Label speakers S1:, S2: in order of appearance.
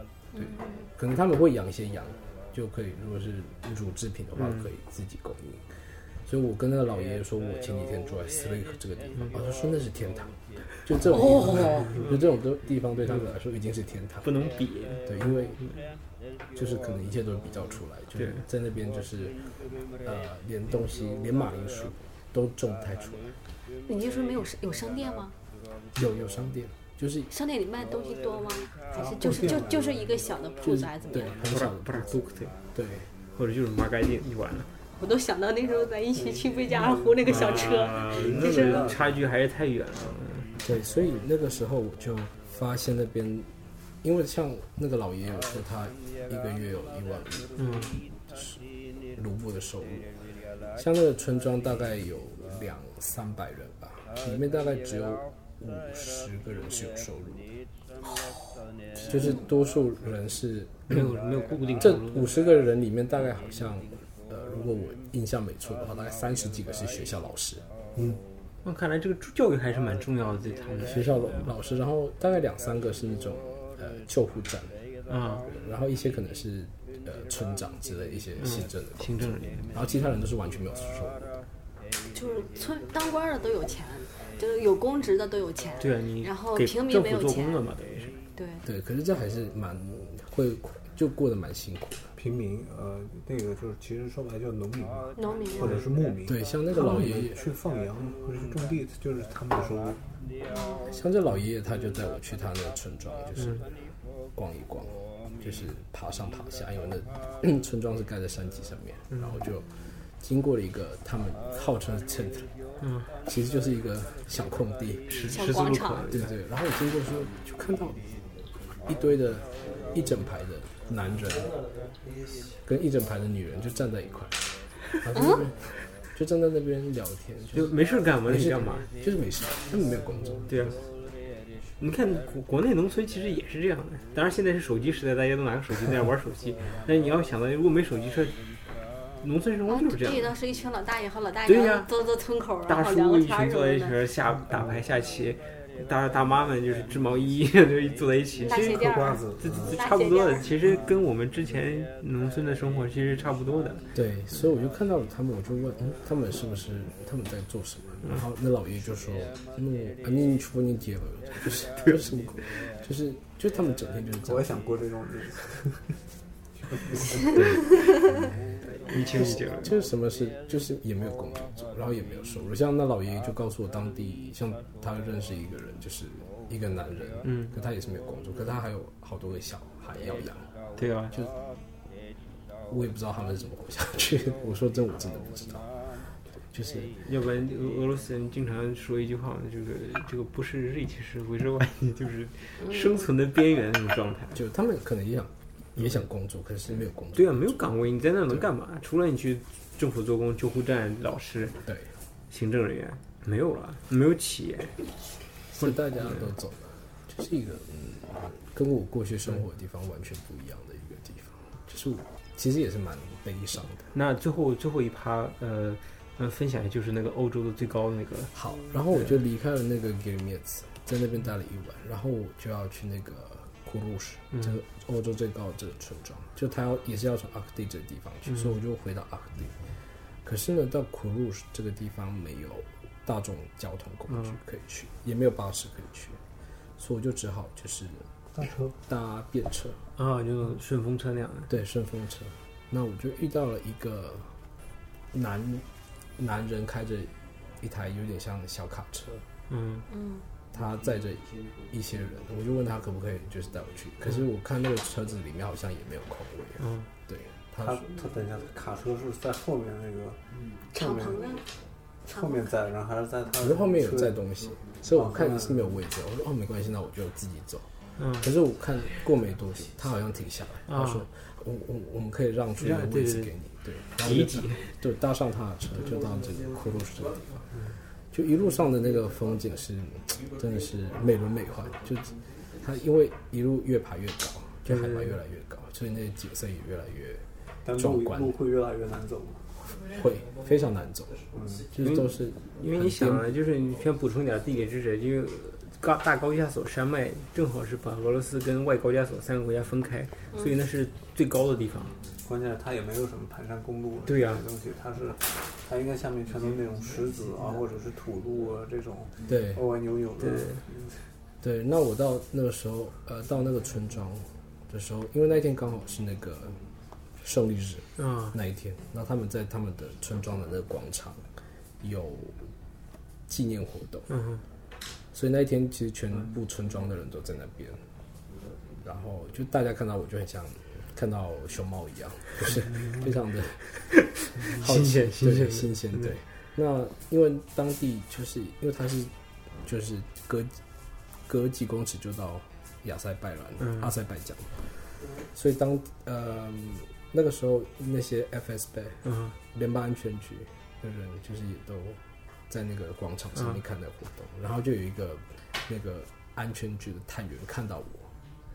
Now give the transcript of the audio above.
S1: 对，可能他们会养一些羊，就可以如果是乳制品的话，
S2: 嗯
S1: 可以自己供应。所以我跟那个老爷爷说，我前几天住在斯瑞克这个地方，哦，他说那是天堂，就这种地方，就这种都地方对他们来说已经是天堂
S2: 哦不。能比，
S1: 对，因为就是可能一切都比较出来，就是
S2: 对
S1: 在那边就是呃，连东西连马铃薯都种不太出来，
S3: 你就说没有商有商店吗？
S1: 有有商店，就是
S3: 商店里卖的东西多吗？还是就是就就是一个小的
S1: 哦啊
S3: 铺
S1: 就
S3: 子
S1: 是
S3: 还是怎么
S1: 对
S3: 样？
S1: 很少
S2: 不是都可以，
S1: 对。
S2: 或者就是麻盖店就完了。
S3: 我都想到那时候咱一起去贝加尔湖那个小车，
S2: 啊，那个差距还是太远了。
S1: 对，所以那个时候我就发现那边，因为像那个老爷有说他一个月有一万
S2: 嗯，
S1: 卢布的收入，像那个村庄大概有两三百人吧，里面大概只有五十个人是有收入的，就是多数人是
S2: 没有没有固定
S1: 这
S2: 收入
S1: 五十个人里面大概好像，呃，如果我印象没错的话，大概三十几个是学校老师，
S2: 那看来这个教育还是蛮重要的，对他们
S1: 学校老老师，然后大概两三个是那种呃救护站。
S2: 啊，
S3: 嗯
S1: 然后一些可能是呃村长之类的一些行政的工作，
S2: 行政人员。
S1: 然后其他人都是完全没有收入的。
S3: 就是村当官的都有钱，就是有公职的都有钱。
S2: 对啊，你
S3: 然后
S2: 给
S3: 平民
S2: 政
S3: 没
S2: 府
S3: 有
S2: 做
S3: 钱
S2: 工。了嘛，等于是。
S3: 对，
S1: 对，可是这还是蛮会就过得蛮辛苦的。
S4: 平民，呃，那个就是其实说白了叫农民
S3: 农民
S4: 或者是牧民。
S1: 对，像那
S4: 那
S1: 个老爷爷，
S4: 去放羊或者是种地，就是他们的收入。
S1: 像这老爷爷他就带我去他那个村庄，就是逛一逛，就是爬上爬下，因为那村庄是盖在山脊上面，然后就经过了一个他们号称 tent
S2: 嗯，
S1: 其实就是一个小空地，
S2: 十
S3: 小
S2: 十字
S3: 广
S2: 路口
S3: 场，
S1: 对对。然后我经过的时候，就看到一堆的、一整排的男人跟一整排的女人就站在一块，然后就那边、就站在那边聊天，
S2: 就
S1: 就
S2: 没事干，往
S1: 没
S2: 里
S1: 事
S2: 干嘛？？
S1: 就是没事，根本没有工作。
S2: 对啊。你看国国内农村其实也是这样的，当然现在是手机时代，大家都拿个手机在那玩手机。但是你要想到，如果没手机车，农村生活
S3: 然
S2: 就
S3: 后
S2: 是这样
S3: 哦地
S2: 的。
S3: 当时一群老大爷和老大
S2: 对
S3: 娘
S2: 呀
S3: 都都村口，然
S2: 大
S3: 后聊
S2: 叔
S3: 个
S2: 一
S3: 天儿
S2: 群
S3: 什
S2: 坐在一
S3: 么
S2: 起
S3: 的，
S2: 儿下打牌下棋，大大妈们就是织毛衣， 就是坐在一起，
S3: 大
S2: 其实
S3: 鞋垫
S4: 瓜
S3: 儿，啊
S4: 子，
S2: 这这这
S3: 大
S2: 差不
S3: 鞋
S2: 多
S3: 垫
S2: 的。
S3: 儿
S2: 其实跟我们之前农村的生活其实差不多的。
S1: 对，所以我就看到了他们，我就问，嗯，他们是不是他们在做什么？然后那老爷就说，嗯，啊，你去不你结了， 就是有什么，就是就他们整天就是这
S4: 我也
S1: 样。
S4: 想过这种日子。
S2: 疫情已经
S1: 就是什么事，就是也没有工作做，然后也没有收入。像那老爷爷就告诉我，当地像他认识一个人，就是一个男人，
S2: 嗯，
S1: 可他也是没有工作，可他还有好多个小孩要养，
S2: 对啊，
S1: 就我也不知道他们是怎么活下去的。我说真，我真的不知道，就是
S2: 要不然俄俄罗斯人经常说一句话，这个这个不是 rich 是 w i s h w i 就是生存的边缘那种状态。
S1: 就他们可能也想也想工作，可是没有工作。
S2: 对啊，没有岗位，你在那能干嘛？除了你去政府做工、救护站、老师、
S1: 对，
S2: 行政人员，没有了，没有企业。
S1: 所以大家都走了，就是一个嗯，跟我过去生活的地方完全不一样的一个地方，就是我其实也是蛮悲伤的。
S2: 那最后最后一趴，呃，呃，分享就是那个欧洲的最高那个，
S1: 好，然后我就离开了那个 g i r m i t s 在那边待了一晚，然后我就要去那个库鲁什，这个欧洲最高的这个村庄，就他要也是要从阿克蒂这个地方去，所以我就回到阿克蒂。可是呢，到库鲁什这个地方没有大众交通工具可以去，也没有巴士可以去，所以我就只好就是
S4: 大车，
S1: 搭便车，
S2: 啊，就那种顺风车那样的。
S1: 对，顺风车。那我就遇到了一个男男人开着一台有点像小卡车，
S2: 嗯，
S3: 嗯，
S1: 他载着一些人，我就问他可不可以就是带我去，可是我看那个车子里面好像也没有空位。
S2: 嗯，
S1: 对，
S4: 他
S1: 他说
S4: 他等一下，卡车是在后面那个，后
S2: 嗯
S3: 敞
S4: 面
S3: 篷的，
S4: 后面载人还是在他？
S1: 可是后面有载东西，所以我看是没有位置，我说哦没关系，那我就自己走。
S2: 嗯
S1: 可是我看过没多久，他好像停下来，
S2: 啊
S1: 他说我我我们可以让出一个
S2: 让对
S1: 位置
S2: 对
S1: 给你，对，然后
S2: 挤一嗯
S1: 就
S2: 挤，
S1: 就搭上他的车，就到这个库鲁什这个地方，就一路上的那个风景是真的是美轮美奂，就它因为一路越爬越高，就海拔越来越高，所以那景色也越来越
S4: 但路
S1: 壮观
S4: 路会越来越难走吗？
S1: 会非常难走，
S2: 嗯
S1: 就是都是
S2: 因为你想啊，就是你先补充一点地理知识，因为高大高加索山脉正好是把俄罗斯跟外高加索三个国家分开，所以那是最高的地方。
S4: 关键是它也没有什么盘山公路，
S2: 对呀
S4: 东西它是，它应该下面全都是那种石子啊，或者是土路啊这种
S1: 对
S4: 歪歪扭扭的。
S1: 对。那我到那个时候，呃，到那个村庄的时候，因为那一天刚好是那个胜利日，
S2: 啊，
S1: 那一天，那他们在他们的村庄的那个广场有纪念活动，
S2: 嗯哼，
S1: 所以那一天其实全部村庄的人都在那边，然后就大家看到我就很像看到熊猫一样，就是非常的好奇
S2: 嗯新鲜
S1: 对
S2: 新鲜嗯
S1: 新鲜对。那因为当地就是因为它是就是隔隔几公尺就到亚塞拜然、
S2: 嗯
S1: 阿塞拜疆，所以当呃那个时候那些 FSB
S2: 嗯
S1: 联邦安全局的人就是也都在那个广场上面看那个活
S2: 嗯
S1: 动，然后就有一个那个安全局的探员看到我，